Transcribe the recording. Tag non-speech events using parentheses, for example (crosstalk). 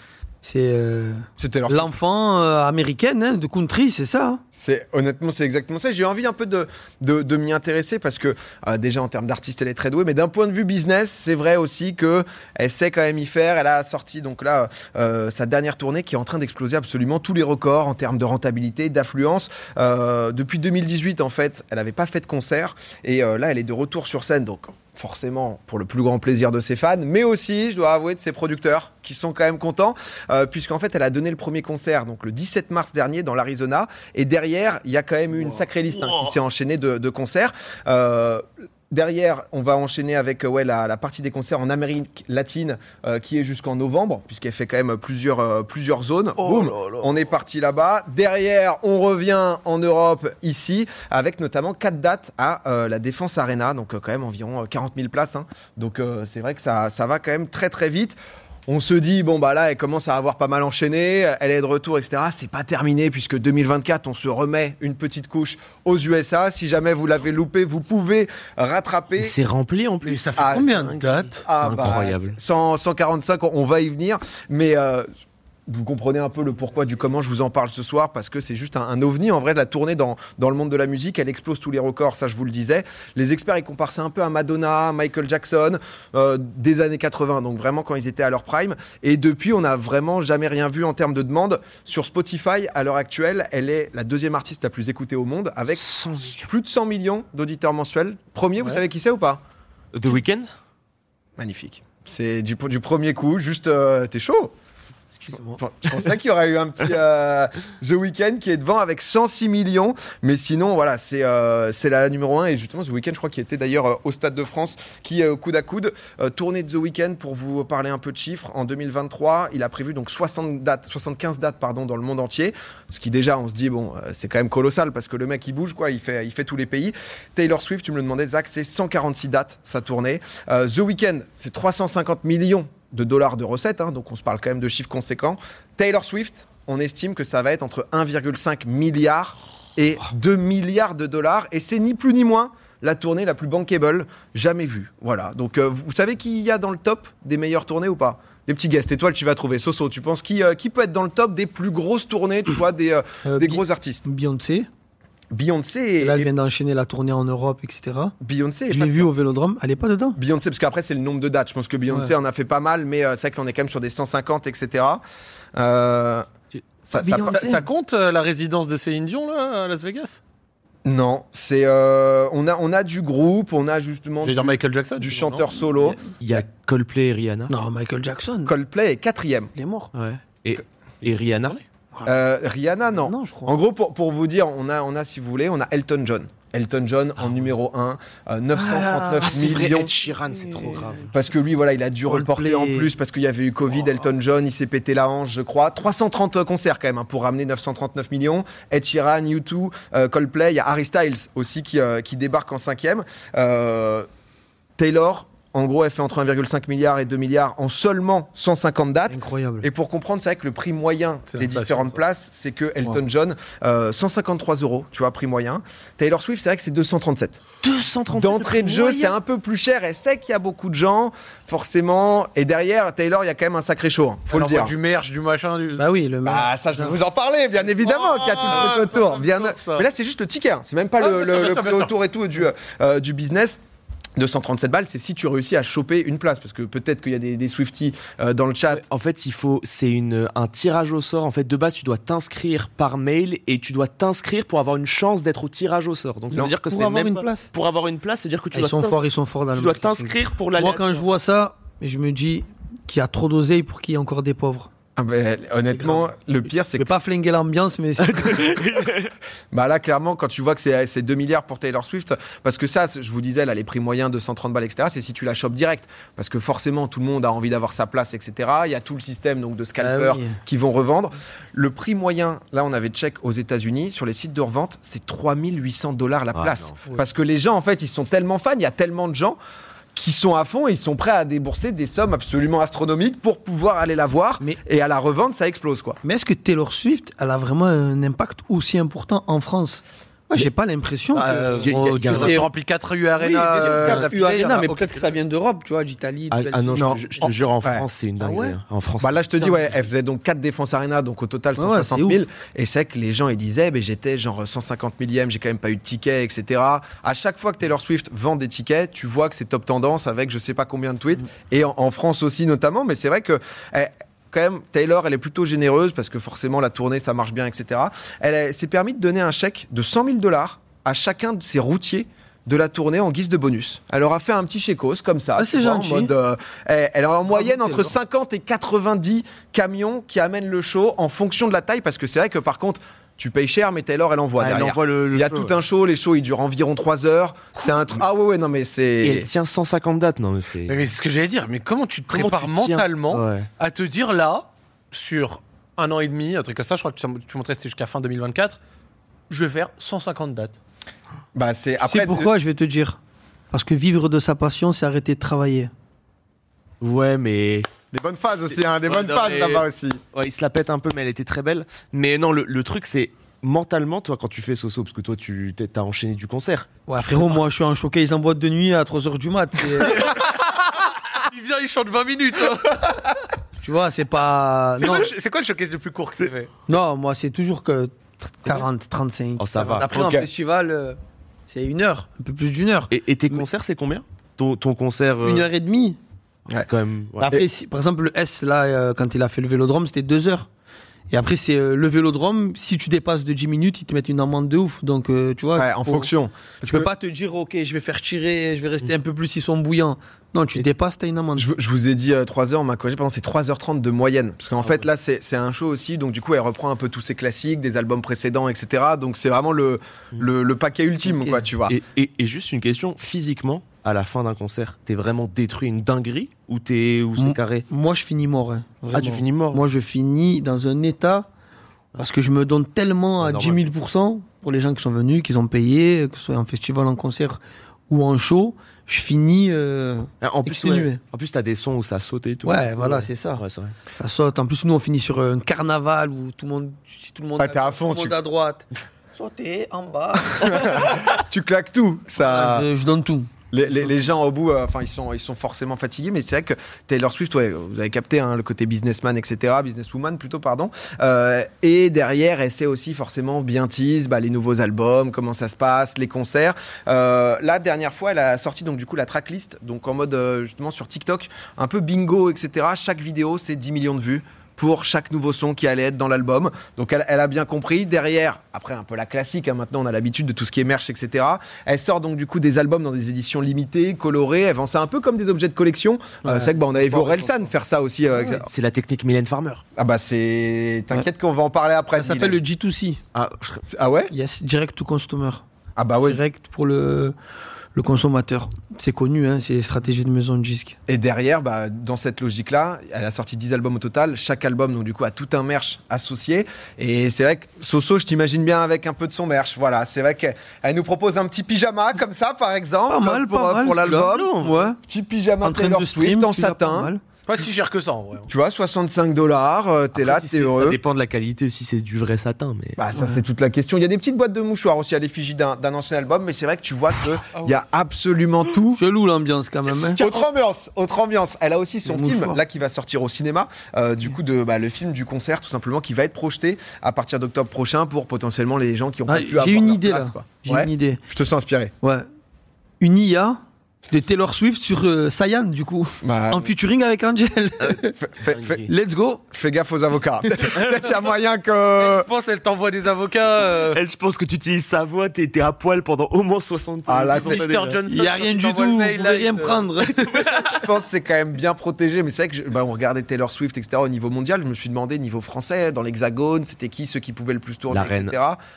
c'est euh, C'est Taylor Swift. l'enfant euh, américaine hein, de country, c'est ça. hein. C'est honnêtement, c'est exactement ça. J'ai envie un peu de, de, de m'y intéresser parce que euh, déjà en termes d'artiste, elle est très douée, mais d'un point de vue business, c'est vrai aussi que elle sait quand même y faire. Elle a sorti donc là euh, sa dernière tournée qui est en train d'exploser absolument tous les records en termes de rentabilité, d'affluence. Euh, depuis 2018, en fait, elle n'avait pas fait de concert et euh, là, elle est de retour sur scène. Donc forcément pour le plus grand plaisir de ses fans, mais aussi, je dois avouer, de ses producteurs qui sont quand même contents, euh, puisqu'en fait, elle a donné le premier concert donc le 17 mars dernier dans l'Arizona, et derrière, il y a quand même eu une sacrée liste hein, qui s'est enchaînée de, de concerts. Euh, Derrière, on va enchaîner avec euh, ouais, la, la partie des concerts en Amérique latine euh, qui est jusqu'en novembre, puisqu'elle fait quand même plusieurs, euh, plusieurs zones. Oh, Boum, on est parti là-bas. Derrière, on revient en Europe, ici, avec notamment quatre dates à euh, la Défense Arena, donc euh, quand même environ euh, 40 000 places. hein. Donc euh, c'est vrai que ça, ça va quand même très très vite. On se dit, bon, bah là, elle commence à avoir pas mal enchaîné, elle est de retour, etc. C'est pas terminé, puisque 2024, on se remet une petite couche aux USA. Si jamais vous l'avez loupé, vous pouvez rattraper. Et c'est rempli en plus. ça fait Ah, combien c'est de dingue. dates Ah, c'est bah, incroyable. 100, 145, on- on va y venir. Mais euh, vous comprenez un peu le pourquoi du comment je vous en parle ce soir, parce que c'est juste un, un ovni. En vrai, la tournée dans, dans le monde de la musique, elle explose tous les records, ça je vous le disais. Les experts, ils comparent ça un peu à Madonna, Michael Jackson, euh, des années 80, donc vraiment quand ils étaient à leur prime. Et depuis, on n'a vraiment jamais rien vu en termes de demande. Sur Spotify, à l'heure actuelle, elle est la deuxième artiste la plus écoutée au monde, avec 100 millions. plus de 100 millions d'auditeurs mensuels. Premier, vous savez qui c'est ou pas The Weeknd Magnifique. C'est du, du premier coup, juste euh, t'es chaud. Excusez-moi. Enfin, je pensais qu'il y aurait eu un petit euh, The Weeknd qui est devant avec 106 millions, mais sinon voilà c'est euh, c'est la numéro 1 et justement The Weeknd je crois qu'il était d'ailleurs euh, au Stade de France qui est au coude à coude Euh, tournée de The Weeknd pour vous parler un peu de chiffres en 2023 il a prévu donc 60 dates 75 dates pardon dans le monde entier ce qui déjà on se dit bon euh, c'est quand même colossal parce que le mec il bouge quoi il fait il fait tous les pays Taylor Swift tu me le demandais Zach c'est 146 dates sa tournée euh, The Weeknd, c'est 350 millions de dollars de recettes, hein, donc on se parle quand même de chiffres conséquents. Taylor Swift, on estime que ça va être entre 1,5 milliard et 2 milliards de dollars, et c'est ni plus ni moins la tournée la plus bankable jamais vue. Voilà, donc euh, vous savez qui y a dans le top des meilleures tournées ou pas les petits guests, étoiles, tu vas trouver. Soso, tu penses qui, euh, qui peut être dans le top des plus grosses tournées, tu vois, des, euh, Euh, des Bi- gros artistes Beyoncé. Beyoncé Et et, là, elle et- vient d'enchaîner la tournée en Europe, etc. Beyoncé est Je pas l'ai vue au Vélodrome. Elle est pas dedans. Beyoncé, parce qu'après, c'est le nombre de dates. Je pense que Beyoncé en a fait pas mal, mais euh, c'est vrai qu'on est quand même sur des 150, etc. Euh, Tu- ça- ça- Beyoncé. ça- ça, ça compte euh, la résidence de Céline Dion là à Las Vegas non, c'est euh, on a on a du groupe, on a justement Je vais du, dire Michael Jackson. du non chanteur solo. Il y a Coldplay et Rihanna. Non, Michael Jackson. Coldplay est quatrième. Il est mort. Ouais. Et, et Rihanna. Euh, Rihanna, non. Non, je crois. En gros, pour, pour vous dire, on a, on a, si vous voulez, on a Elton John. Elton John en numéro euh, 1, Ah, 939 Ah, c'est vrai, millions. Ed Sheeran, c'est trop grave. Parce que lui, voilà, il a dû Coldplay. reporter en plus parce qu'il y avait eu Covid, Oh. Elton John, il s'est pété la hanche, je crois. 330 concerts quand même hein, pour ramener 939 millions. Ed Sheeran, U2, euh, Coldplay, il y a Harry Styles aussi qui, euh, qui débarque en cinquième. Euh, Taylor, en gros, elle fait entre 1,5 milliard et 2 milliards en seulement 150 dates. Incroyable. Et pour comprendre, c'est vrai que le prix moyen C'est des l'inflation, différentes ça. places, c'est que Elton John, euh, 153 euros, tu vois, prix moyen. Taylor Swift, c'est vrai que c'est 237. 230 D'entrée de jeu, c'est un peu plus cher. Elle sait qu'il y a beaucoup de gens, forcément. Et derrière, Taylor, il y a quand même un sacré show. hein, Faut Alors, le dire. moi, Du merch, du machin, du. Bah oui, le mec. Bah, ça, je vais vous en parler, bien évidemment, Ah, qu'il y a tout le truc ça, ça autour. me Bien... e- chauffe, ça. Mais là, c'est juste le ticket. hein. C'est même pas Ah, le, bien sûr, le- bien le sûr, prix bien sûr. autour et tout du, euh, du business. 237 balles, c'est si tu réussis à choper une place, parce que peut-être qu'il y a des, des Swifties euh, dans le chat. En fait, il faut, c'est une, un tirage au sort. En fait, de base, tu dois t'inscrire par mail et tu dois t'inscrire pour avoir une chance d'être au tirage au sort. Donc, ça Non. veut dire que Pour c'est avoir même une pas- place. Pour avoir une place, c'est-à-dire que tu Ah, Ah, ils dois sont t'ins- forts, ils sont hein, forts dans tu le dois marketing. t'inscrire pour la. Moi, quand je vois ça, je me dis qu'il y a trop d'oseille pour qu'il y ait encore des pauvres. Ah, mais honnêtement, le pire, Je c'est vais pas flinguer l'ambiance, mais (laughs) c'est- Bah là, clairement, quand tu vois que c'est c'est 2 milliards pour Taylor Swift, parce que ça, c'est- je vous disais, là, les prix moyens de 130 balles, etc., c'est si tu la chopes direct. Parce que forcément, tout le monde a envie d'avoir sa place, etc. Il y a tout le système donc, de scalpers Ah oui. qui vont revendre. Le prix moyen, là, on avait check aux États-Unis, sur les sites de revente, c'est 3800 dollars la Ah, place. non. Parce que les gens, en fait, ils sont tellement fans, il y a tellement de gens qui sont à fond et ils sont prêts à débourser des sommes absolument astronomiques pour pouvoir aller la voir. Mais- Et à la revente, ça explose, quoi. Mais est-ce que Taylor Swift, elle a vraiment un impact aussi important en France Moi, j'ai pas l'impression Ah, que. euh, y a- gros, y a- tu- y a- tu remplis 4 U Oui, bien sûr, Arena. euh, quatre d'affilée, U Arena, là. mais Ok. peut-être que ça vient d'europe, tu vois, d'Italie. de Ah, ah non, Belgique. je- Non. Je, je te jure, en Ouais. France, c'est une Ah dinguerie. ouais hein. En France, Bah là, je te dis, Putain. ouais, elle faisait donc 4 défenses arena, donc au total Ouais, ouais, 160 000. Et c'est que les gens, ils disaient, ben j'étais genre 150 millième, j'ai quand même pas eu de ticket, etc. À chaque fois que Taylor Swift vend des tickets, tu vois que c'est top tendance avec je sais pas combien de Mm. tweets. Et en, en France aussi, notamment. Mais c'est vrai que. eh, quand même, Taylor, elle est plutôt généreuse parce que forcément la tournée, ça marche bien, etc. Elle eh, s'est permis de donner un chèque de 100 000 dollars à chacun de ses routiers de la tournée en guise de bonus. Elle leur a fait un petit chèque-cause comme ça. Ah, tu c'est vois, en gentil. mode, euh, eh, elle a en moyenne entre Taylor. 50 et 90 camions qui amènent le show en fonction de la taille parce que c'est vrai que par contre, tu payes cher, mais Taylor, elle envoie Ah, elle derrière. envoie le- le Il y a show, tout un show, les shows ils durent environ 3 heures. C'est un truc. Ah ouais, ouais, non, mais Et elle c'est. tient 150 dates, non mais c'est. Mais, c'est ce que j'allais dire, mais comment tu te Comment prépares tu tiens mentalement Ouais. à te dire là, sur un an et demi, un truc comme ça, je crois que tu, tu montrais c'était jusqu'à fin 2024, je vais faire 150 dates. Bah, c'est. Tu sais Après, pourquoi, je vais te dire. Parce que vivre de sa passion, c'est arrêter de travailler. Ouais, mais. des bonnes phases aussi, hein, des Ouais, bonnes non, phases mais- là-bas aussi. Ouais, il se la pète un peu, mais elle était très belle. Mais non, le, le truc, c'est mentalement, toi, quand tu fais Soso, parce que toi, tu t'es- t'as enchaîné du concert. Ouais, frérot, moi, je suis en showcase en boîte de nuit à 3h du mat. C'est- (laughs) (laughs) Il vient, il chante 20 minutes. hein. tu vois, c'est pas. C'est Non, quoi, le- c'est quoi le showcase le plus court que t'as fait non, moi, c'est toujours que 40, 35. Oh, ça 40. va. Après, Ok. un festival, euh, c'est une heure, un peu plus d'une heure. Et, et tes Mais- concerts, c'est combien ton, ton concert. euh, Une heure et demie. C'est Ouais. quand même. ouais. Après, si- par exemple, le S, là, euh, quand il a fait le vélodrome, c'était deux heures. Et après, c'est euh, le vélodrome. Si tu dépasses de 10 minutes, ils te mettent une amende de ouf. Donc, euh, tu vois. Ouais, en oh. faut- fonction. Parce Tu peux que- pas te dire, OK, je vais faire tirer, je vais Mm. rester un peu plus, ils sont bouillants. Non, tu dépasses, t'as une amende. Je, je vous ai dit 3h, on m'a corrigé, pardon, c'est 3h30 de moyenne. Parce Ah qu'en fait, là, c'est c'est un show aussi, donc du coup, elle reprend un peu tous ses classiques, des albums précédents, etc. Donc c'est vraiment le, le, le paquet ultime, Ok. quoi, tu vois. Mm. Et, et- et juste une question, physiquement, à la fin d'un concert, t'es vraiment détruit une dinguerie ou t'es ou c'est Mm. carré Moi, je finis mort. hein, Ah, vraiment. tu finis mort. Moi, je finis dans un état parce que je me donne tellement Ouais, à normal. 10 000 pour les gens qui sont venus, qu'ils ont payé, que ce soit en festival, en concert ou en show. Je finis. euh, Ah, en plus, exténué. ouais. en plus, t'as des sons où ça saute et tout. Ouais, voilà, c'est ça. Ouais, c'est vrai. Ça saute. En plus, nous, on finit sur un carnaval où tout le monde. si Tout le monde Ah, t'es à fond, tout le tu- monde (laughs) à droite. Sautez en bas. Ah, Tu claques tout. Ça... Je, je donne tout. Les, les- les gens au bout, euh, enfin ils sont ils sont forcément fatigués, mais c'est vrai que Taylor Swift, ouais, vous avez capté hein, le côté businessman, etc., businesswoman plutôt pardon. Euh, et derrière, elle sait aussi forcément bien tease bah, les nouveaux albums, comment ça se passe, les concerts. Euh, la dernière fois, elle a sorti donc du coup la tracklist, donc en mode euh, justement sur TikTok, un peu bingo, etc. Chaque vidéo, c'est 10 millions de vues pour chaque nouveau son qui allait être dans l'album. Donc elle, elle a bien compris. Derrière, après un peu la classique, hein, maintenant on a l'habitude de tout ce qui est merch, etc. Elle sort donc du coup des albums dans des éditions limitées, colorées. Elle vend ça un peu comme des objets de collection. Euh, Ouais. c'est vrai que bah, on avait vu Fort, Orelsan faire ça aussi. euh, C'est- C'est la technique Mylène Farmer. Ah bah c'est... T'inquiète qu'on va en parler après. Ça s'appelle le Dylan. G2C. Ah, je- Ah ouais Yes, direct to consumer. Ah bah ouais. Direct pour le, le consommateur. C'est connu, hein, c'est les stratégies de maison de disque. Et derrière, bah, dans cette logique-là, elle a sorti 10 albums au total. Chaque album, donc du coup, a tout un merch associé. Et c'est vrai que Soso, je t'imagine bien avec un peu de son merch. Voilà, c'est vrai qu'elle elle nous propose un petit pyjama comme ça, par exemple, Pas mal, pour, pas euh, mal, pour l'album. celui-là. Ouais. Petit pyjama En train Taylor de stream, Swift en celui-là, pas satin. mal. Pas si cher que ça en vrai. Tu vois, 65 dollars, euh, t'es Après, là, si t'es c'est- Ça heureux. dépend de la qualité, si c'est du vrai satin, mais. Bah, ça, c'est toute la question. Il y a des petites boîtes de mouchoirs aussi à l'effigie d'un d'un ancien album, mais c'est vrai que tu vois qu'il Ah y a absolument tout. Chelou l'ambiance quand même. hein. Autre ambiance, autre ambiance. Elle a aussi son Les film mouchoirs. là qui va sortir au cinéma, euh, du coup de bah, le film du concert tout simplement qui va être projeté à partir d'octobre prochain pour potentiellement les gens qui ont Ah, pas pu j'ai avoir une leur idée, place, là. quoi. J'ai Ouais. une idée. Je te sens inspiré. Ouais. Une IA de Taylor Swift sur euh, Sayan, du coup. Bah, En featuring (laughs) avec Angel. fais- fais- fais- Let's go. fais gaffe aux (laughs) avocats. Peut-être y a moyen que. Je pense qu'elle t'envoie des avocats. euh, Elle, je pense que tu utilises sa voix, t'es t'es à poil pendant au moins 60 Ah, la jours. tête. Mr. Johnson. Il n'y a rien du tout. t'envoie le Vous mail pouvez live, rien (laughs) euh, prendre. je pense que c'est quand même bien protégé. Mais c'est vrai que je- bah, on regardait Taylor Swift, etc. au niveau mondial. Je me suis demandé, niveau français, dans l'Hexagone, c'était qui ceux qui pouvaient le plus tourner, La reine. etc.